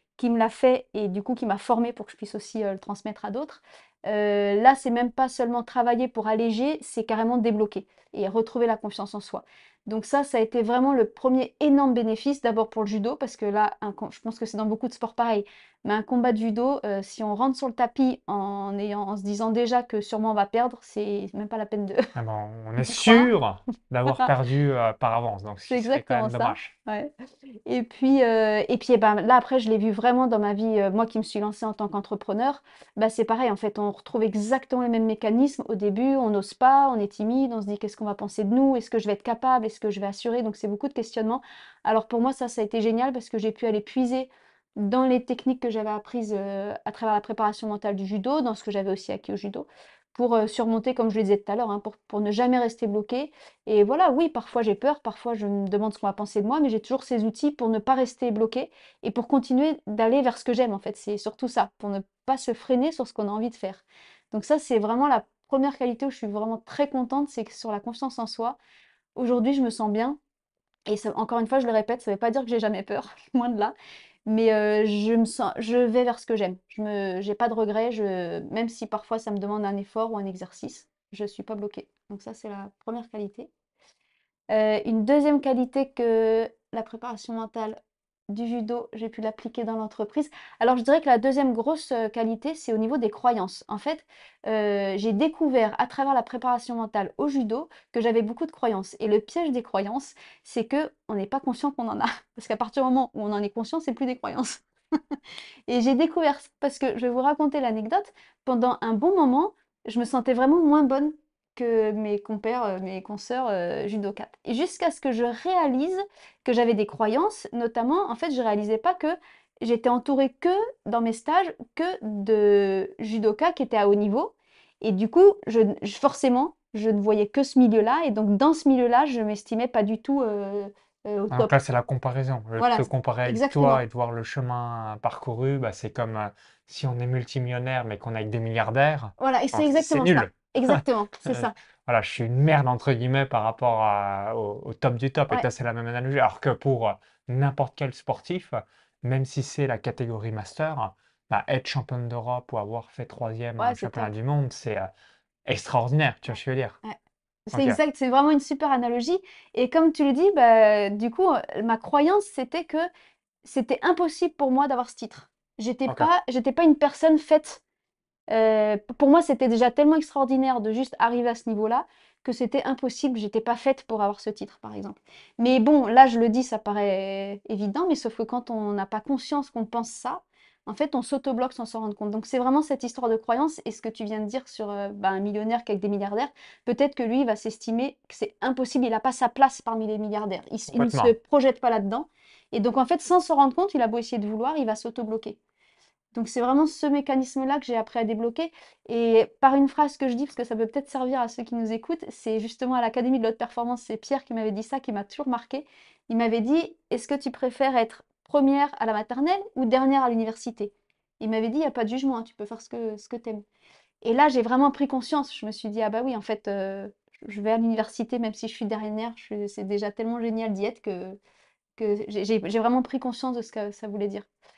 qui me l'a fait et du coup qui m'a formée pour que je puisse aussi, heu, le transmettre à d'autres. Heu, là, c'est même pas seulement travailler pour alléger, c'est carrément débloquer et retrouver la confiance en soi. Donc ça, ça a été vraiment le premier énorme bénéfice, d'abord pour le judo parce que là, je pense que c'est dans beaucoup de sports pareil, mais un combat de judo, heu, si on rentre sur le tapis en ayant en se disant déjà que sûrement on va perdre, c'est même pas la peine de Ah ben, on est sûr d'avoir perdu, heu, par avance, donc C'est serait quand exactement même ça, ouais et puis, heu et puis, et ben, là, après, je l'ai vu vraiment dans ma vie, moi qui me suis lancée en tant qu'entrepreneur, bah, c'est pareil, en fait, on retrouve exactement les mêmes mécanismes. Au début, on n'ose pas, on est timide, on se dit: «Qu'est-ce qu'on va penser de nous? Est-ce que je vais être capable? Est-ce que je vais assurer?» donc c'est beaucoup de questionnements. Alors pour moi, ça, ça a été génial parce que j'ai pu aller puiser dans les techniques que j'avais apprises, heu, à travers la préparation mentale du judo, dans ce que j'avais aussi acquis au judo, pour, heu, surmonter, comme je le disais tout à l'heure, hein, pour pour ne jamais rester bloquée et voilà, oui, parfois j'ai peur, parfois je me demande ce qu'on va penser de moi, mais j'ai toujours ces outils pour ne pas rester bloquée et pour continuer d'aller vers ce que j'aime, en fait. C'est surtout ça, pour ne pas se freiner sur ce qu'on a envie de faire. Donc ça, c'est vraiment la première qualité où je suis vraiment très contente, c'est que sur la confiance en soi, aujourd'hui, je me sens bien et encore une fois, je le répète, ça veut pas dire que j'ai jamais peur, loin de là, mais heu, je me sens je vais vers ce que j'aime. Je me j'ai pas de regrets, même si parfois ça me demande un effort ou un exercice, je suis pas bloquée. Donc ça, c'est la première qualité. Heu, une deuxième qualité que la préparation mentale du judo, j'ai pu l'appliquer dans l'entreprise. Alors je dirais que la deuxième grosse, heu, qualité, c'est au niveau des croyances. En fait, heu, j'ai découvert à travers la préparation mentale au judo que j'avais beaucoup de croyances et le piège des croyances, c'est qu'on n'est pas conscient qu'on en a. Parce qu'à partir du moment où on en est conscient, c'est plus des croyances et j'ai découvert parce que je vais vous raconter l'anecdote, pendant un bon moment, je me sentais vraiment moins bonne que mes compères, heu, mes judokates et jusqu'à ce que je réalise que j'avais des croyances, notamment, en fait, je réalisais pas que j'étais entourée que, dans mes stages, que de judokas qui étaient à haut niveau et du coup, je forcément, je ne voyais que ce milieu-là et donc dans ce milieu-là, je m'estimais pas du tout, au Ah donc top. là, c'est la comparaison. Voilà, te comparer avec toi exactement. et de voir le chemin parcouru, bah, c'est comme, si on est multimillionnaire, mais qu'on est avec des milliardaires, Voilà et c'est c'est exactement ça. Exactement, c'est Heu, ça. voilà, «Je suis une merde» entre guillemets par rapport à au au top du top et toi, c'est la même analogie. Alors que pour, heu, n'importe quel sportif, même si c'est la catégorie master, bah, être championne d'Europe ou avoir fait 3e à un Ouais, c'est championnat top. du monde, c'est, heu, extraordinaire. Tu vois ce que je veux dire? ouais. C'est exact, c'est vraiment une super analogie et comme tu le dis, bah, du coup, ma croyance, c'était que c'était impossible pour moi d'avoir ce titre. J'étais OK. pas j'étais pas une personne faite, heu, p pour moi, c'était déjà tellement extraordinaire de juste arriver à ce niveau-là, que c'était impossible, j'étais pas faite pour avoir ce titre, par exemple. Mais bon, là, je le dis, ça paraît évident, mais sauf que quand on n'a pas conscience qu'on pense ça, en fait, on s'auto-bloque sans s'en rendre compte. Donc c'est vraiment cette histoire de croyance et ce que tu viens de dire sur, bah, un millionnaire qui est avec des milliardaires, peut-être que lui, il va s'estimer que c'est impossible, il a pas sa place parmi les milliardaires. Il il ne se projette pas là-dedans et donc en fait, sans s'en rendre compte, il a beau essayer de vouloir, il va s'auto-bloquer. Donc c'est vraiment ce mécanisme-là que j'ai appris à débloquer. Et par une phrase que je dis, parce que ça peut peut-être servir à ceux qui nous écoutent, c'est justement à l'Académie de l'Haute Performance, c'est Pierre qui m'avait dit ça, qui m'a toujours marqué. Il m'avait dit, est-ce que tu préfères être première à la maternelle ou dernière à l'université? Il m'avait dit, il n'y a pas de jugement, hein, tu peux faire ce que, tu aimes. Et là, j'ai vraiment pris conscience. Je me suis dit, ah bah oui, en fait, euh, je vais à l'université, même si je suis dernière, c'est déjà tellement génial d'y être que j'ai vraiment pris conscience de ce que ça voulait dire.